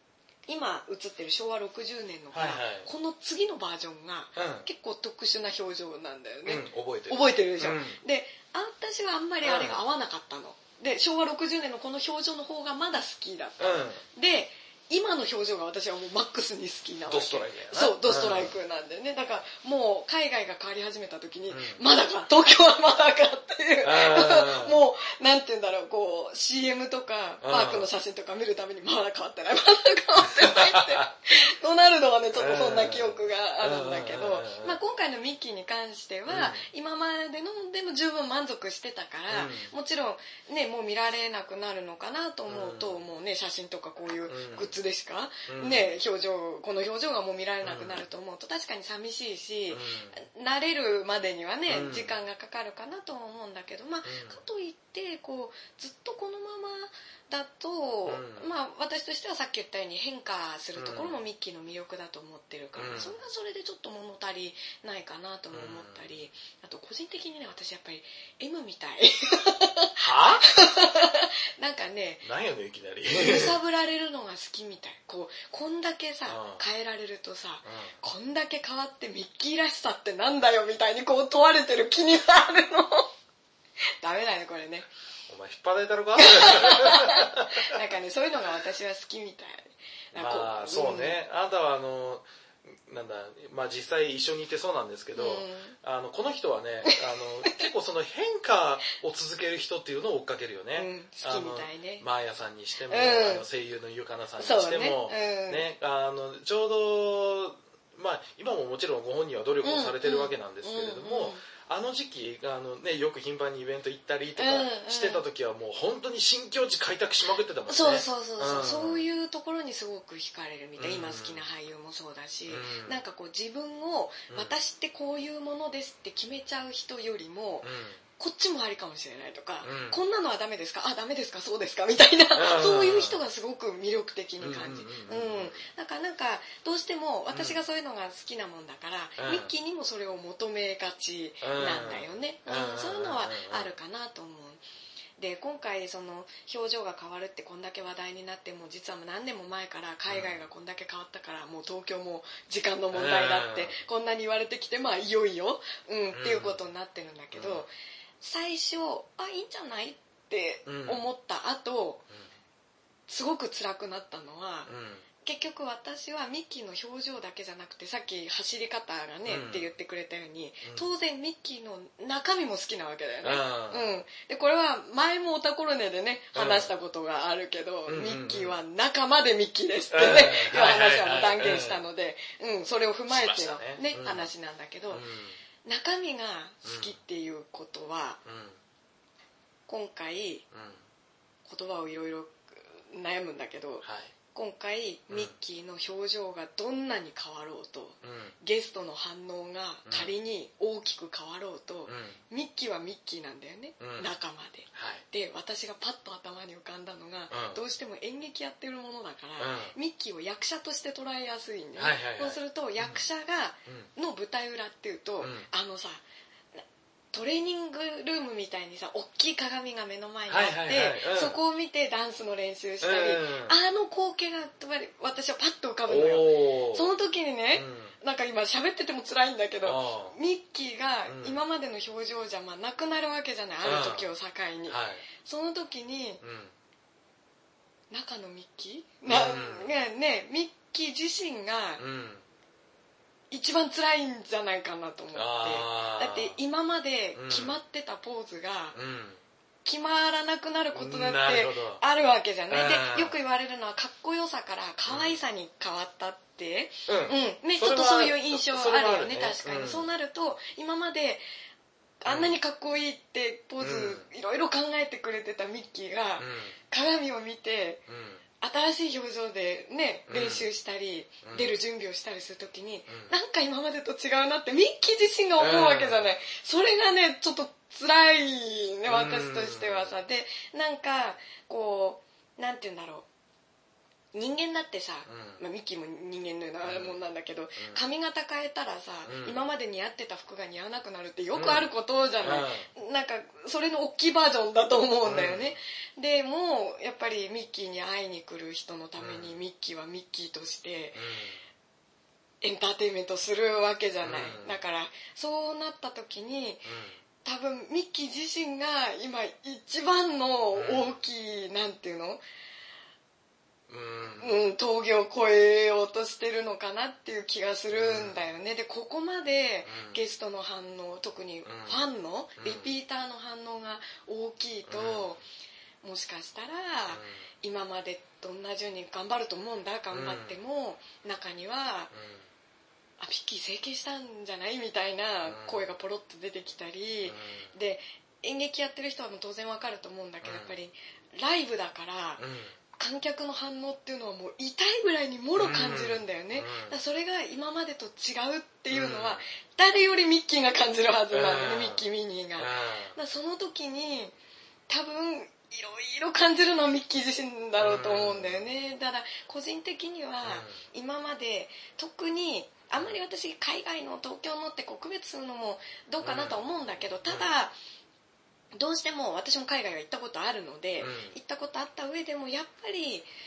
今映ってる昭和60年のから、はいはい。この次のバージョンがうん。結構特殊な表情なんだよね、うん覚えてる。覚えてるでしょ、うん。で私はあんまりあれが合わなかったの、で昭和60年のこの表情の方がまだ好きだった、うん。で今の表情が私はもうマックスに好きなドストライクやな。そうドストライクなんだよね、だからもう海外が変わり始めた時に、うんまだか東京はまだかっていう。うん。もうなんて言うんだろうこう CM とかうんパークの写真とか見るたびにまだ変わってないまだ変わってないって。ドナルドはねちょっとそんな記憶があるんだけど、うん。まあ、今回のミッキーに関しては、今までのでも十分満足してたから、もちろんねもう見られなくなるのかなと思うと、うん。もうね写真とかこういううん。グッズでしか、うん。ね表情この表情がもう見られなくなると思うと確かに寂しいし、慣れるまでにはね、うん。時間がかかるかなとは思うんだけどまあ、うん。かといってこうずっとこのままだと、うん。まあ私としてはさっき言ったように変化するところもミッキーの魅力だと思ってるから、うん。それはそれでちょっと物足りないかなとも思ったり、あと個人的にね私やっぱり M みたい。は？なんかねなんやねんいきなり。揺さぶられるのが好きみたい。こうこんだけさうん。変えられるとさうこんだけ変わってミッキーらしさってなんだよみたいにこう問われてる気になるの。ダメだねこれね。んお前引っ張られたのか？なんかねそういうのが私は好きみたい。まあそうね、あなたはあのなんだまあ実際一緒にいてそうなんですけど、うん。あのこの人はねあの 結構その変化を続ける人っていうのを追っかけるよね、うん好きみたいね。マーヤさんにしても、うん。あの声優のゆかなさんにしてもね。うん。ねあのちょうどまあ今ももちろんご本人は努力をされてるわけなんですけれども、うんうんあの時期あの、ね、よく頻繁にイベント行ったりとかしてた時はもう本当に新境地開拓しまくってたもんね。そうそうそうそう、ん。そういうところにすごく惹かれるみたい、うん。今好きな俳優もそうだし、うん。なんかこう自分をうん。私ってこういうものですって決めちゃう人よりも、こっちもありかもしれないとか、うん。こんなのはダメですか？あダメですか？そうですか？みたいな、うん。そういう人がすごく魅力的に感じうんだからなんかどうしても私がそういうのが好きなもんだから、うん。ミッキーにもそれを求めがちなんだよね、うん。うん。そういうのはうんあるかなと思う。で今回その表情が変わるってこんだけ話題になっても実はもう何年も前から海外がこんだけ変わったからもう東京も時間の問題だってうん。こんなに言われてきてまあいよいよ、うんうん。っていうことになってるんだけど、うん最初あいいんじゃないって思った後、すごく辛くなったのは、うん。結局私はミッキーの表情だけじゃなくてさっき走り方がね、うん。って言ってくれたように、うん。当然ミッキーの中身も好きなわけだよね、うんうん、でこれは前もオタコロネでねうん。話したことがあるけど、うんミッキーは仲間でミッキーですってね、うん。いう話は断言したので、うん、それを踏まえてのね。話なんだけど、うん中身が好きっていうことは、うん。今回うん。言葉をいろいろ悩むんだけどはい今回うん。ミッキーの表情がどんなに変わろうと、うん。ゲストの反応が仮に大きく変わろうとう、ん。ミッキーはミッキーなんだよね、うん。仲間で。はい。で私がパッと頭に浮かんだのが、うん。どうしても演劇やってるものだから、うミッキーを役者として捉えやすいんで、はいはいはい。そうすると役者が、の舞台裏っていうと、うん。あのさトレーニングルームみたいにさ大きい鏡が目の前にあって、そこを見てダンスの練習したり、うん。あの光景がやっぱり私はパッと浮かぶのよ。その時にね、うん。なんか今喋ってても辛いんだけどあミッキーがうん。今までの表情じゃまあなくなるわけじゃない、ある時を境に、その時にうん。中のミッキー、なうん。ねねミッキー自身がうん一番辛いんじゃないかなと思って。だって今まで決まってたポーズがうん。決まらなくなることだってあるわけじゃない。うん。でよく言われるのはかっこよさから可愛さに変わったって、うん。うん。ね、ちょっとそういう印象あるよねるね。確かに、うん。そうなると今まであんなにかっこいいってポーズいろいろ考えてくれてたミッキーが鏡を見てうんうん新しい表情でねうん練習したり、うん。出る準備をしたりするときに、うん。なんか今までと違うなってミッキー自身が思うわけじゃない、それがねちょっと辛いねうん。私としてはさ。でなんかこうなんて言うんだろう人間だってさ、うん。まあ、ミッキーも人間のようなもんなんだけど、ん。髪型変えたらさ、うん。今まで似合ってた服が似合わなくなるってよくあることじゃない、うなんかそれの大きいバージョンだと思うんだよね、でもやっぱりミッキーに会いに来る人のためにうん。ミッキーはミッキーとしてうエンターテインメントするわけじゃない、うん。だからそうなった時に多分ミッキー自身が今一番の大きい、なんていうの、んうん。うん、峠を越えようとしてるのかなっていう気がするんだよね。で、ここまでうん。ゲストの反応、特にファンの、うん。リピーターの反応が大きいと、もしかしたら、今までと同じように頑張ると思うんだ、頑張っても、中には、あ、ピッキー整形したんじゃないみたいな声がポロッと出てきたり、で、演劇やってる人はもう当然わかると思うんだけど、うん。やっぱりライブだから、うん観客の反応っていうのはもう痛いぐらいにもろ感じるんだよね、うん。だそれが今までと違うっていうのは、うん。誰よりミッキーが感じるはずなのね、うん。ミッキー・ミニーが、うん。だその時に多分いろいろ感じるのはミッキー自身だろうと思うんだよね、だから個人的には今まで特にあんまり私海外の東京のってこう区別するのもどうかなとは思うんだけど、ただどうしても私も海外は行ったことあるので、うん。行ったことあった上でもやっぱり